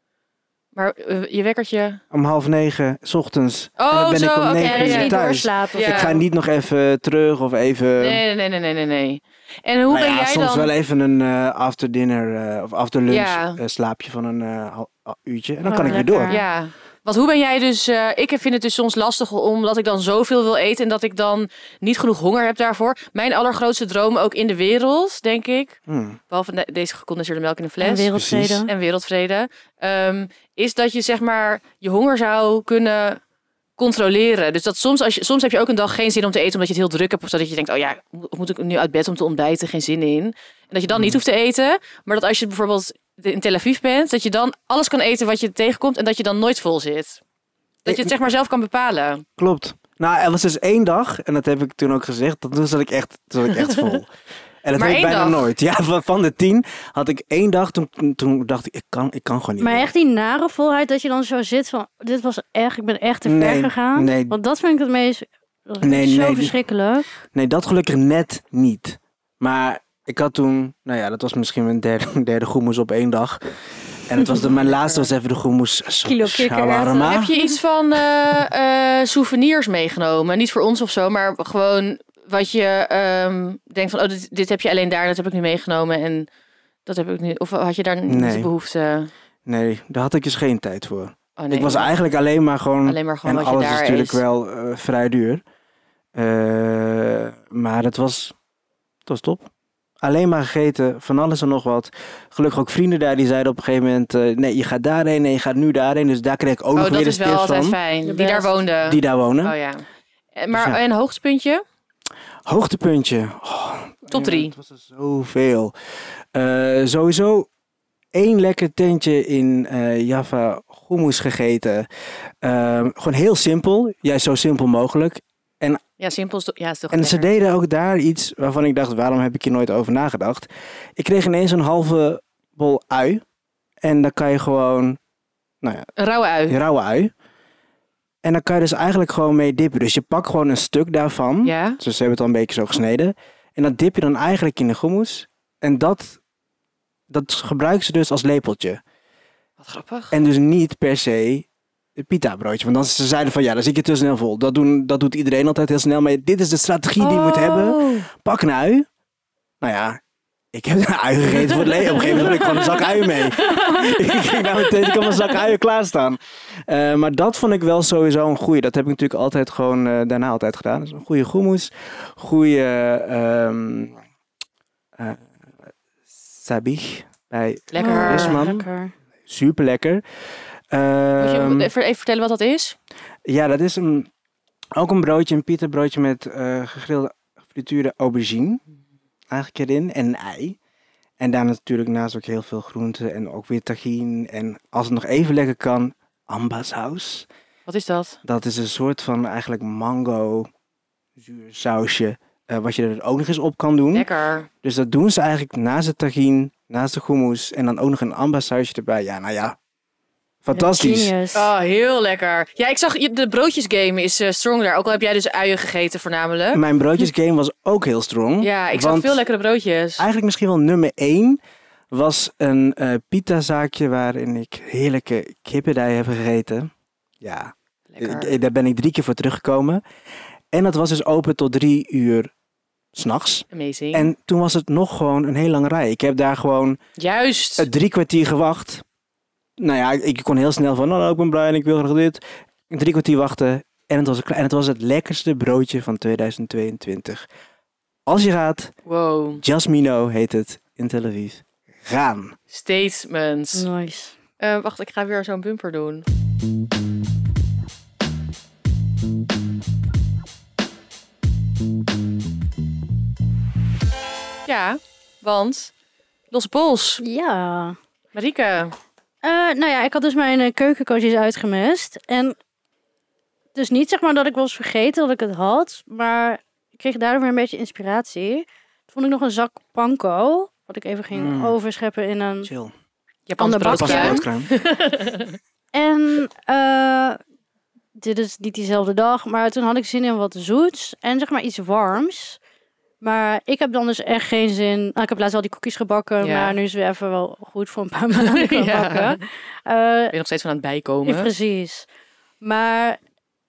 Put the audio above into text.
Maar eh, je wekkertje... Om half negen, s ochtends. Oh, en dan ben zo, ik om oké, negen Ja, dat ja, je uur ja. niet thuis. doorslaapt. of Ja. zo. Ik ga niet nog even terug of even... Nee, nee, nee, nee, nee, nee. En hoe Ehm. Nou ben ja, jij soms dan... wel even een eh after dinner eh, of after lunch Ja. eh, slaapje van een eh, hal- hal- uurtje. En dan kan Oh, ik weer lekker. door. Ja. Want hoe ben jij dus... eh, ik vind het dus soms lastig omdat ik dan zoveel wil eten... en dat ik dan niet genoeg honger heb daarvoor. Mijn allergrootste droom ook in de wereld, denk ik... Hmm. behalve de- deze gecondenseerde melk in een fles... En wereldvrede. Precies. en wereldvrede. ehm, is dat je zeg maar je honger zou kunnen controleren. Dus dat soms, als je, soms heb je ook een dag geen zin om te eten omdat je het heel druk hebt. Of zodat je denkt, oh ja, mo- moet ik nu uit bed om te ontbijten? Geen zin in. En dat je dan niet Mhm. hoeft te eten. Maar dat als je bijvoorbeeld in Tel Aviv bent, dat je dan alles kan eten wat je tegenkomt. En dat je dan nooit vol zit. Dat je het zeg maar zelf kan bepalen. Klopt. Nou, er was dus één dag, en dat heb ik toen ook gezegd, dat toen zat ik echt, toen zat ik echt vol. En dat Maar heb ik één bijna dag? nooit. Ja, van, van de tien had ik één dag, toen, toen dacht ik, ik kan, ik kan gewoon niet Maar meer. echt die nare volheid dat je dan zo zit van... Dit was echt... Ik ben echt te ver Nee, gegaan. nee. Want dat vind ik het meest... Dat is Nee, zo nee. verschrikkelijk. Nee, dat gelukkig net niet. Maar ik had toen, nou ja, dat was misschien mijn derde, derde groenmoes op één dag. En het was de, mijn laatste was even de groenmoes s- Kilo kikker. shawarma. Heb je iets van eh, eh, souvenirs meegenomen? Niet voor ons of zo, maar gewoon wat je ehm, denkt van... oh, dit, dit heb je alleen daar, dat heb ik nu meegenomen en dat heb ik nu... Of had je daar niet Nee. de behoefte? Nee, daar had ik dus geen tijd voor. Oh, nee. Ik was eigenlijk alleen maar gewoon... alleen maar gewoon en wat je alles daar is natuurlijk eet. wel eh, vrij duur. Eh, maar het was, het was top. Alleen maar gegeten, van alles en nog wat. Gelukkig ook vrienden daar die zeiden op een gegeven moment... eh, nee, je gaat daarheen, nee, je gaat nu daarheen. Dus daar kreeg ik ook nog Oh, dat weer eens is wel tips altijd van. fijn. De Die daar best. woonde. Die daar wonen. Oh ja. Eh, Maar Dus ja. een hoogtepuntje? Hoogtepuntje. Oh, Top ja, drie. Het was er zoveel. Eh, sowieso één lekker tentje in eh, Java hummus gegeten. Ehm, gewoon heel simpel. Juist zo simpel mogelijk. Ja, simpel. is to- Ja, is toch En ze lekker. deden ook daar iets waarvan ik dacht, waarom heb ik hier nooit over nagedacht? Ik kreeg ineens een halve bol ui. En dan kan je gewoon, nou ja, Een rauwe ui. die rauwe ui. En dan kan je dus eigenlijk gewoon mee dippen. Dus je pakt gewoon een stuk daarvan. Ja. Dus ze hebben het al een beetje zo gesneden. En dat dip je dan eigenlijk in de hummus. En dat, dat gebruiken ze dus als lepeltje. Wat grappig. En dus niet per se het pita broodje. Want dan ze zeiden van ja, dan zit je te snel vol. Dat, doen, dat doet iedereen altijd heel snel. Maar dit is de strategie die je Oh. moet hebben. Pak een ui. Nou ja, ik heb een ui gegeten voor het leven. Op een gegeven moment had ik gewoon een zak uien mee. ik ging nou meteen, ik had mijn zak uien klaarstaan. Eh, maar dat vond ik wel sowieso een goeie. Dat heb ik natuurlijk altijd gewoon eh, daarna altijd gedaan. Dus een goede hummus. Goede ehm eh, sabich bij Lekker. Is maar- man. Oh, Lekker. super lekker. Moet Ehm, je even even vertellen wat dat is? ja, dat is een, ook een broodje, een pita broodje met eh, gegrilde frituurde aubergine eigenlijk erin en een ei. En daar natuurlijk naast ook heel veel groenten en ook weer tagine. En als het nog even lekker kan, ambasaus. Wat is dat? Dat is een soort van eigenlijk mango zuursausje. eh, wat je er ook nog eens op kan doen. Lekker. Dus dat doen ze eigenlijk naast de tagine, naast de hummus. En dan ook nog een ambasausje erbij. Ja, nou ja. Fantastisch. Genius. Oh, heel lekker. Ja, ik zag je- de broodjesgame is eh, strong daar. Ook al heb jij dus uien gegeten Mm, voornamelijk. Mijn broodjesgame was ook heel strong. Hm. Ja, ik zag want veel lekkere broodjes. Eigenlijk misschien wel nummer één was een eh pita-zaakje waarin ik heerlijke kippendij heb gegeten. Ja, eh, Lekker. ik- daar ben ik drie keer voor teruggekomen. En dat was dus open tot drie uur s'nachts. Amazing. En toen was het nog gewoon een heel lange rij. Ik heb daar gewoon Juist. eh, drie kwartier gewacht. Nou ja, ik- ik kon heel snel van, hallo, ik ben Brian, ik wil graag dit. Drie kwartier wachten. En het was, klaar. en het, was het lekkerste broodje van 2022. Als je gaat, Wow. Jasmino heet het in Tel Aviv. Gaan. Statements. Nice. Eh, wacht, ik ga weer zo'n bumper doen. Ja, want Los Bols, Ja. Marieke. Eh, nou ja, ik had dus mijn eh, keukencoaches uitgemest. En dus niet zeg maar dat ik was vergeten dat ik het had. Maar ik kreeg daardoor weer een beetje inspiratie. Toen vond ik nog een zak panko. Wat ik even ging Mm. overscheppen in een... Chill. Japans Ander Pas bakje. broodje. op Bakje. broodkruim. En eh, dit is niet diezelfde dag. Maar toen had ik zin in wat zoets. En zeg maar iets warms. Maar ik heb dan dus echt geen zin. nou, ik heb laatst al die koekjes gebakken. Ja. Maar nu is het weer even wel goed voor een paar maanden gaan Ja. bakken. Eh, Ik ben nog steeds van aan het Ja, bijkomen. precies. Maar,